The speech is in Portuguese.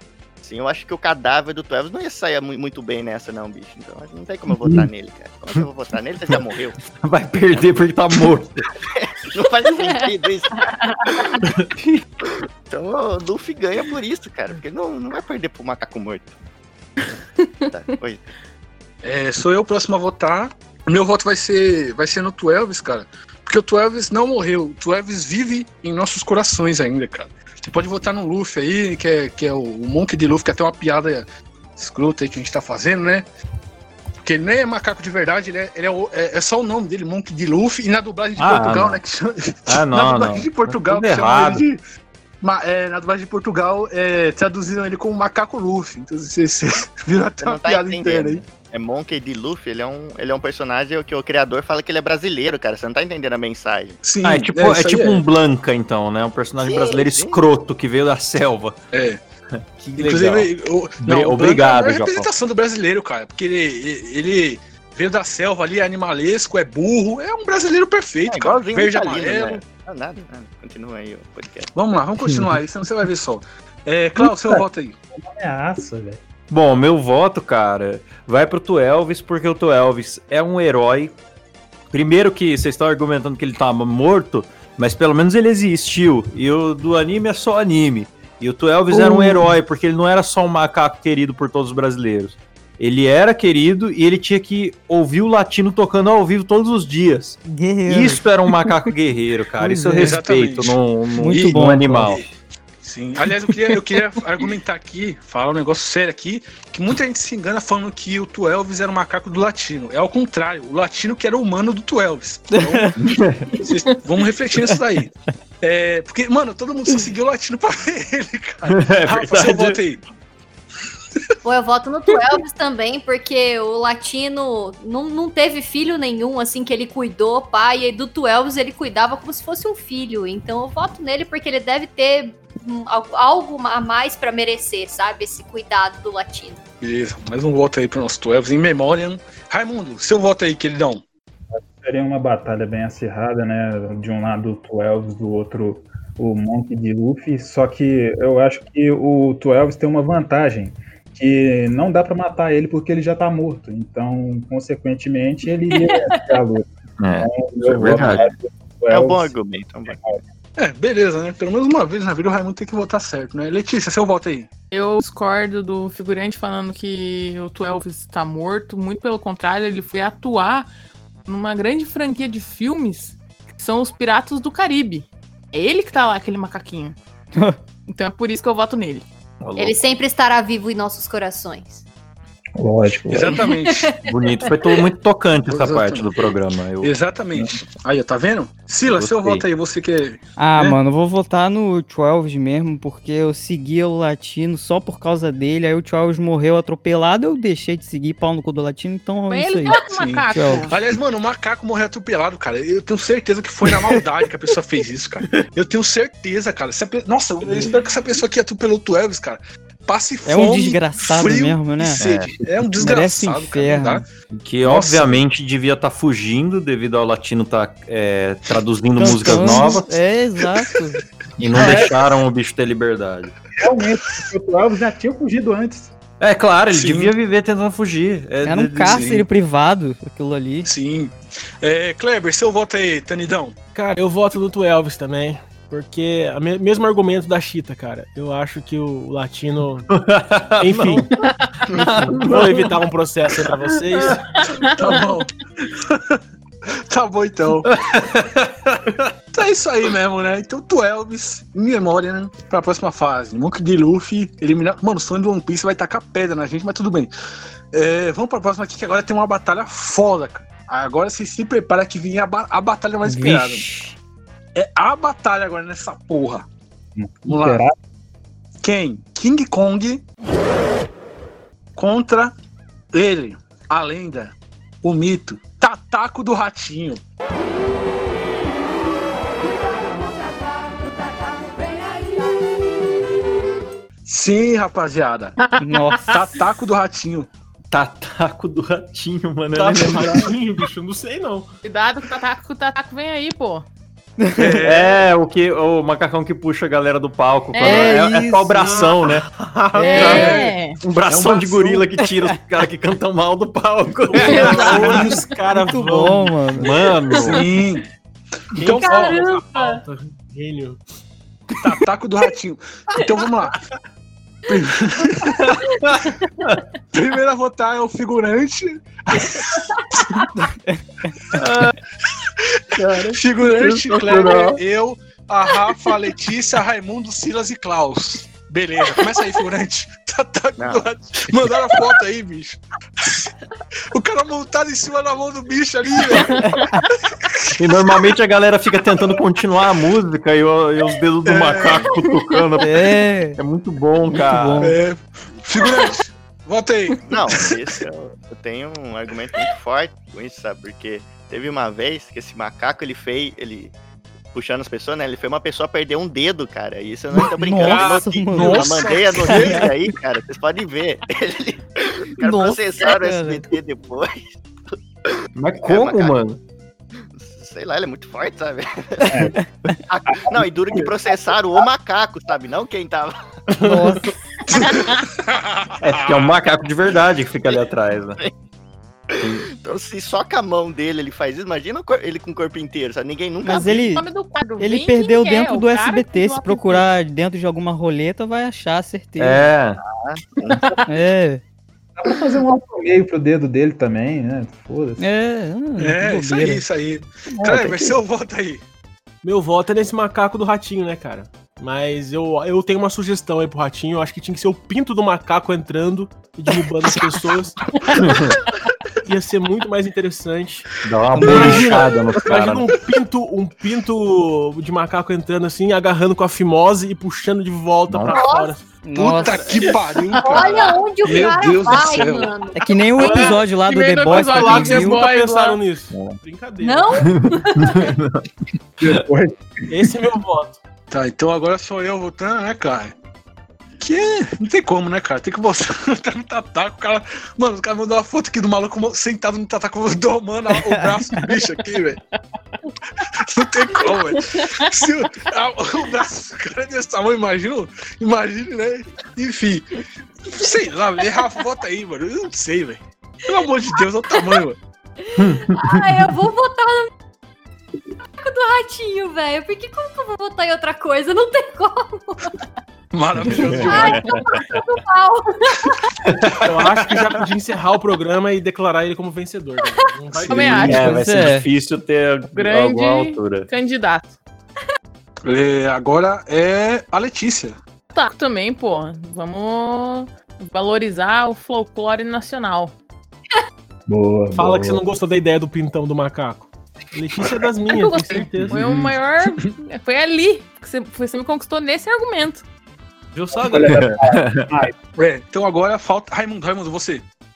assim, eu acho que o cadáver do Twelves não ia sair mu- muito bem nessa, não, bicho. Então não tem como eu votar nele, cara. Como é que eu vou votar nele? Você já morreu. Vai perder porque tá morto. Não faz sentido isso. Então o Luffy ganha por isso, cara. Porque ele não, não vai perder pro macaco morto. Tá, oi. É, sou eu o próximo a votar. Meu voto vai ser, vai ser no Twelves, cara. Porque o Twelves não morreu. O Twelves vive em nossos corações ainda, cara. Você pode votar no Luffy aí, que é, que é o, o Monk de Luffy, que é até uma piada escrota aí que a gente tá fazendo, né? Porque ele nem é macaco de verdade, ele é, ele é, o- é- é só o nome dele, Monk de Luffy, e na dublagem de Ah, Portugal, não. né? Que chama, Ah, na não, dublagem não. de Portugal, que chama errado. ele de. ma- é, na dublagem de Portugal, é, traduziram ele como macaco Luffy. Então você, você virou até Você uma tá piada inteira entendendo. aí. É Monkey D. Luffy, ele é, um, ele é um personagem que o criador fala que ele é brasileiro, cara. Você não tá entendendo a mensagem. Sim, Ah, é tipo, é tipo um Blanca, então, né? Um personagem Sim, brasileiro sim. escroto que veio da selva. É. Que legal. Inclusive, o, não, o obrigado, é a Japão. representação do brasileiro, cara. Porque ele, ele veio da selva ali, é animalesco, é burro. É um brasileiro perfeito, É cara. igualzinho Verde amarelo. né? Ah, nada, nada. Continua aí o podcast. Vamos lá, vamos continuar aí, senão você vai ver só. É, Cláudio, seu voto aí. Ameaça, velho. Bom, meu voto, cara, vai pro Tuelvis, porque o Tuelvis é um herói. Primeiro que vocês estão argumentando que ele tá morto, mas pelo menos ele existiu. E o do anime é só anime. E o Tuelvis era um Uh. herói, porque ele não era só um macaco querido por todos os brasileiros. Ele era querido e ele tinha que ouvir o latino tocando ao vivo todos os dias. Guerreiro. Isso era um macaco guerreiro, cara. Isso eu respeito num, num, Muito num bom, animal. Sim. Aliás, eu queria, eu queria argumentar aqui, falar um negócio sério aqui, que muita gente se engana falando que o Tuelvis era um macaco do latino. É ao contrário, o latino que era o humano do Tuelvis. Então, vocês vamos refletir nisso daí. É, porque, mano, todo mundo só seguiu o latino pra ver ele, cara. É Rafa, seu voto aí. Pô, eu voto no Twelves também, porque o latino não, não teve filho nenhum, assim, que ele cuidou, pai, e do Twelves ele cuidava como se fosse um filho. Então eu voto nele porque ele deve ter hum, al- algo a mais pra merecer, sabe? Esse cuidado do latino. Beleza, mais um voto aí pro nosso Tuelvis em memória. Raimundo, seu voto aí, queridão. Seria uma batalha bem acirrada, né? De um lado o Twelves, do outro o Monk de Luffy. Só que eu acho que o Twelves tem uma vantagem. Que não dá pra matar ele porque ele já tá morto. Então, consequentemente, ele ia vencer a luta. É, Então, é verdade. no É um bom argumento. É um bom argumento. É, beleza, né? Pelo menos uma vez na vida o Raimundo tem que votar certo, né? Letícia, seu voto aí. Eu discordo do figurante falando que o Twelves está morto. Muito pelo contrário, ele foi atuar numa grande franquia de filmes que são os Piratas do Caribe. É ele que tá lá, aquele macaquinho. Então é por isso que eu voto nele. Ele sempre estará vivo em nossos corações. Lógico. Exatamente. Bonito. Foi todo muito tocante essa Exatamente. parte do programa. Eu... Exatamente. Aí, tá vendo? Sila, seu voto aí, você que é. Ah, né? mano, eu vou votar no Twelves mesmo, porque eu seguia o Latino só por causa dele, aí o Twelves morreu atropelado, eu deixei de seguir pau no cu do Latino, então é isso aí. tá macaco. Aliás, mano, o macaco morreu atropelado, cara. Eu tenho certeza que foi na maldade que a pessoa fez isso, cara. Eu tenho certeza, cara. Nossa, eu espero que essa pessoa que atropelou o Tuelvis, cara, passe É fome. um desgraçado frio mesmo, né? sede. É, um Merece desgraçado, cara. dá. Que Nossa. obviamente devia estar fugindo devido ao latino estar traduzindo Cantando. músicas novas É, exato. e não deixaram o bicho ter liberdade. Realmente, porque o Twelves já tinha fugido antes. É claro, ele Sim. devia viver tentando fugir. É, Era um de- cárcere privado, aquilo ali. Sim. É, Kleber, seu voto aí, Tanidão. Cara, eu voto no Twelves também. Porque o me- mesmo argumento da Chita, cara. Eu acho que o latino. Enfim. Enfim, vou evitar um processo aí pra vocês. Tá bom. tá bom, então. então é isso aí mesmo, né? Então, Tuelvis, em memória, né? Pra próxima fase. Monk de Luffy, eliminar. Mano, o sonho do One Piece vai tacar pedra na gente, mas tudo bem. É, vamos pra próxima aqui, que agora tem uma batalha foda, cara. Agora você se prepara que vem a, ba- a batalha mais esperada. Vixe. É a batalha agora nessa porra. Vamos lá. Será? Quem? King Kong contra ele, a lenda, o mito, Tataco do Ratinho. Sim, rapaziada. Nossa. Tataco do Ratinho. Tataco do ratinho, mano. Eu lembro. ratinho, bicho, não sei não. Cuidado com o Tataco, que o Tataco vem aí, pô. É, o que o macacão que puxa a galera do palco. quando- É É, é só o bração, né? É. Um bração É um de gorila que tira os caras que cantam mal do palco. Olha os caras Muito vão. bom, mano. Mano, Sim. Então, Caramba. Gênio. Tataco do ratinho. Então vamos lá. Primeiro a votar é o figurante. Figurante, Kleber, eu, a Rafa, a Letícia, a Raimundo, Silas e Klaus. Beleza, começa aí, figurante. Não. do ratinho. Mandaram a foto aí, bicho. O cara montado em cima da mão do bicho ali, velho. E normalmente a galera fica tentando continuar a música e, o- e os dedos do macaco cutucando. É. É muito bom, Muito cara. bom. É, figurante, volta aí. Não, esse eu, eu tenho um argumento muito forte com isso, sabe? Porque teve uma vez que esse macaco ele fez, ele puxando as pessoas, né? Ele fez uma pessoa perder um dedo, cara. E isso eu não tô brincando. Nossa, eu, mano. eu Nossa. mandei a notícia aí, cara. Vocês podem ver. Ele, os caras processaram o. SBT depois. Mas como, macaco. mano? Sei lá, ele é muito forte, sabe? A- Não, e duro que processaram o macaco, sabe? Não quem tava. Nossa. É porque é um macaco de verdade que fica ali atrás, né? Então, se só com a mão dele ele faz isso, imagina o ele com o corpo inteiro, sabe? Ninguém nunca Mas ele, O nome do quadro. ele perdeu quer, dentro o do cara SBT. Se procurar dentro de alguma roleta, vai achar, certeza. É. É. Dá pra fazer um alto meio pro dedo dele também, né? Foda-se. É, É, que isso aí, isso aí. tem Kleber, que- seu voto aí. Meu voto é nesse macaco do ratinho, né, cara? Mas eu, eu tenho uma sugestão aí pro ratinho. Eu acho que tinha que ser o pinto do macaco entrando e derrubando as pessoas. Ia ser muito mais interessante. Dá uma Imagina- bolichada no cara. Imagina um pinto, um pinto de macaco entrando assim, agarrando com a fimose e puxando de volta pra Nossa. fora. Nossa. Puta que pariu, cara. Olha onde o Meu cara Deus do vai, céu. mano. É que nem o episódio lá do The Boys, pra lá quem viu. Nunca pensaram lá. nisso. Brincadeira. Não? Esse é meu voto. Tá, então agora sou eu votando, né, cara? Que é- não tem como, né, cara? Tem que mostrar no tataco, o cara. Mano, o cara mandou uma foto aqui do maluco sentado no tataco, domando a- o braço do bicho aqui, velho. Não tem como, velho. Se o, a- o braço do cara é desse tamanho, imagina, imagine, né? Enfim. Sei lá, velho. Rafa, vota aí, mano. Eu não sei, velho. Pelo amor de Deus, olha o tamanho, velho. Ai, eu vou votar no do ratinho, velho. Porque como que eu vou votar em outra coisa? Não tem como. Maravilhoso. Ai, tô passando mal. Eu acho que já podia encerrar o programa e declarar ele como vencedor. cara. Não vai acho. É, vai ser é. difícil ter Grande alguma altura. candidato. É, agora é a Letícia. Tá, também, pô. Vamos valorizar o folclore nacional. boa. Fala boa. que você não gostou da ideia do pintão do macaco. Letícia é das Eu minhas, com certeza. Foi o maior. Foi ali que você, você me conquistou nesse argumento. Viu só, galera? É, então agora falta. Raimundo, Raimundo, você.